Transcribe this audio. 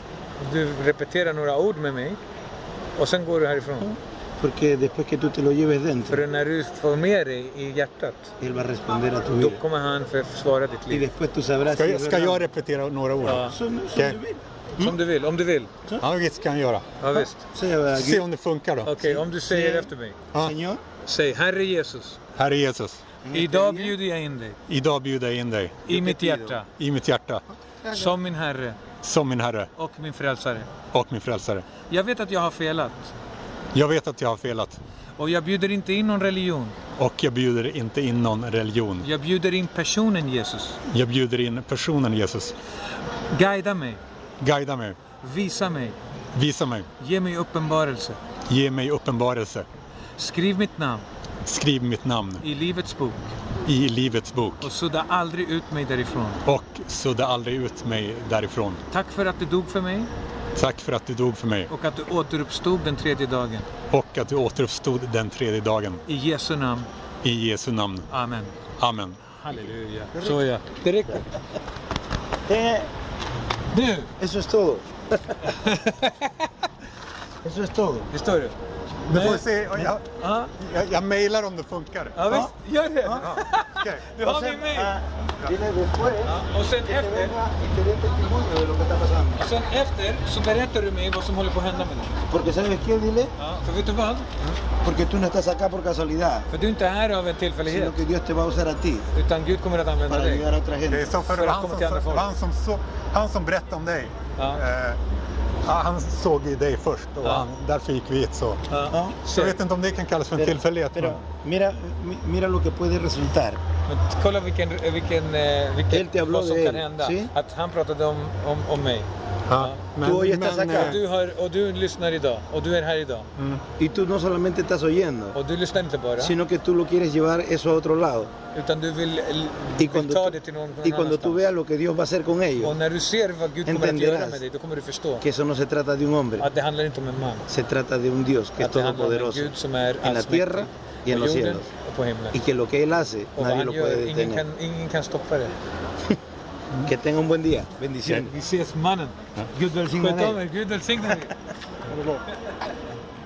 du repetera några ord med mig och sen går du härifrån. Porque después que tú te lo lleves dentro, För när du får med dig i hjärtat, él va a responder a tu då vida. kommer han för att försvara ditt Y liv. después tú sabrás Ska, si jag- es ska verdad. jag repetera några ord? Ja. Som, som Okej. du vill. Om du vill, om du vill. Ja, visst kan jag göra. Ja, visst. Säga, Se om det funkar då. Okej, om du säger efter mig. Ja. Señor, Säg Herre Jesus, Herre Jesus, idag bjuder jag in dig idag bjuder jag in dig i mitt hjärta i mitt hjärta som min Herre som min Herre och min Frälsare. och min Frälsare. Jag vet att jag har felat Jag vet att jag har felat och jag bjuder inte in någon religion. och jag bjuder inte in någon religion. Jag bjuder in personen Jesus. Jag bjuder in personen Jesus. Guida mig, Guida mig, visa mig, visa mig, ge mig uppenbarelse. ge mig uppenbarelse. Skriv mitt namn Skriv mitt namn i Livets bok i Livets bok och sudda aldrig ut mig därifrån. och sudda aldrig ut mig därifrån. Tack för att du dog för mig Tack för att du dog för mig och att du återuppstod den tredje dagen. och att du återuppstod den tredje dagen. I Jesu namn. I Jesu namn. Amen. Amen. Halleluja. Så ja. Det räcker. eh, Du, eso es todo. eso es todo. förstår du? Du får se, jag, Ja, jag, jag mejlar om det funkar. ja visst. Gör det. Ja, okej. Du O har sea, min mail. Este. ah, dile después Och sen que te efter, venga y te dé testimonio de lo que está pasando. sen efter så berättar du mig vad som håller på att hända med dig. Porque sabes qué, dile, Ja. För vet du vad? porque tú no estás acá por casualidad, För du är inte här av en tillfällighet. sino que Dios te va a usar a ti Utan Gud kommer att använda para dig. ayudar a otra Det är gente. så för, För att han, komma som, till andra folk. han, som så, han som berättade om dig. Ja. Eh, ja, han såg ju dig först och Ja. han, därför gick vi hit så. Ja. Ja. Jag Se. vet inte om det kan kallas för en Pero, tillfällighet. pero men- mira, mi- mira lo que puede resultar. Men kolla vilken, vilken, eh, Helt vilken, jävla vad som del. kan hända. Se. Att han pratade om, om, om mig. ja. men, Du har gett oss eh, akar. Och du, hör, och du lyssnar idag. Och du är här idag. Y tú no solamente estás oyendo, Och du lyssnar inte bara. sino que tú lo quieres llevar eso a otro lado. Utan du vill, l- Y vill ta cuando, tú, det till någon, någon y cuando tú annanstans. veas lo que Dios va a hacer con Och ellos, när du ser vad Gud kommer att göra Entenderás. med dig, då kommer du förstå que eso no se trata de un hombre, att det handlar inte om en man. se trata de un Dios que es Att det handlar om en todopoderoso Gud som är en la allsmäktig. tierra y en På los jorden cielos. och på himlen. Y que lo que Él hace Och vad nadie han lo puede gör, ingen detener. kan, ingen kan stoppa det. Que tenga un buen día. Bendiciones. Vi ses mannen. Gud välsigne Sköt om dig. er, Gud välsigne dig.